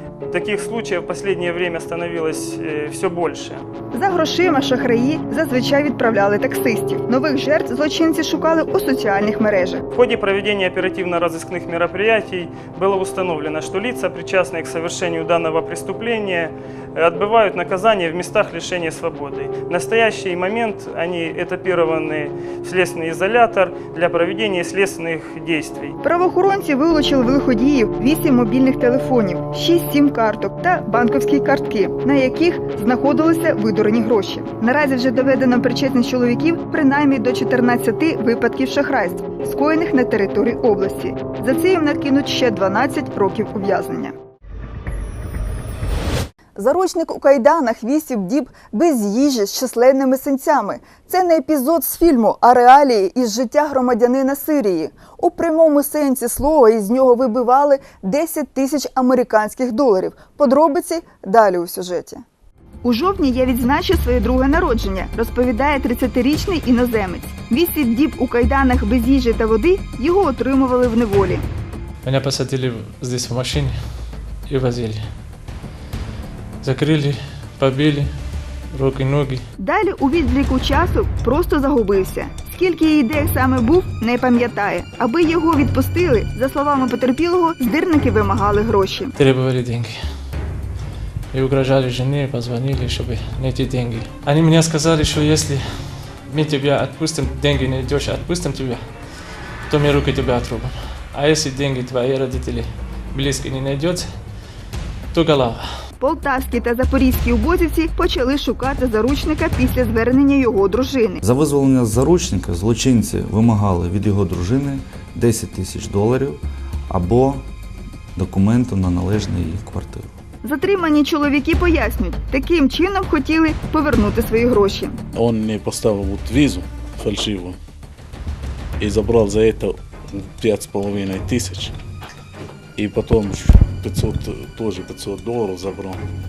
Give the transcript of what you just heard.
Таких случаев в последнее время становилось э, все більше За грошима шахраї зазвичай відправляли таксистів. Нових жертв злочинці шукали у соціальних мережах. В ході проведення оперативно-розыскных мероприятий было установлено, что лица, причастные к совершению даного преступления, отбывают наказание в местах лишения свободы. В настоящий момент они этапированы в следственный изолятор для проведения следственных действий. Правоохоронці вилучили виходіїв 8 мобільних телефонів, 6 сім карток та банківські картки, на яких знаходилися видурені гроші. Наразі вже доведено причетність чоловіків принаймні до 14 випадків шахрайств, скоєних на території області. За це їм накинуть ще 12 років ув'язнення. Заручник у кайданах вісім діб без їжі з численними синцями. Це не епізод з фільму, а реалії із життя громадянина Сирії. У прямому сенсі слова із нього вибивали 10 тисяч американських доларів. Подробиці далі у сюжеті. У жовтні я відзначив своє друге народження, розповідає 30-річний іноземець. Вісім діб у кайданах без їжі та води його отримували в неволі. Меня посадили здесь в машине и возили закрили, побили, руки, ноги. Далі у відліку часу просто загубився. Скільки і де саме був, не пам'ятає. Аби його відпустили, за словами потерпілого, здирники вимагали гроші. Требували деньги. И угрожали жене, позвонили, чтобы найти деньги. Они мені сказали, що якщо ми тебе відпустимо, деньги не идешь, отпустим тебя, то ми руки тебе отрубим. А якщо деньги твої родители близко не знайдуть, то голова. Полтавські та запорізькі убозівці почали шукати заручника після звернення його дружини. За визволення заручника злочинці вимагали від його дружини 10 тисяч доларів або документи на належну їй квартиру. Затримані чоловіки пояснюють, таким чином хотіли повернути свої гроші. Он мне поставил вот визу фальшивую и забрал за это пять с половиной тысяч. 500, теж 500 доларів забрав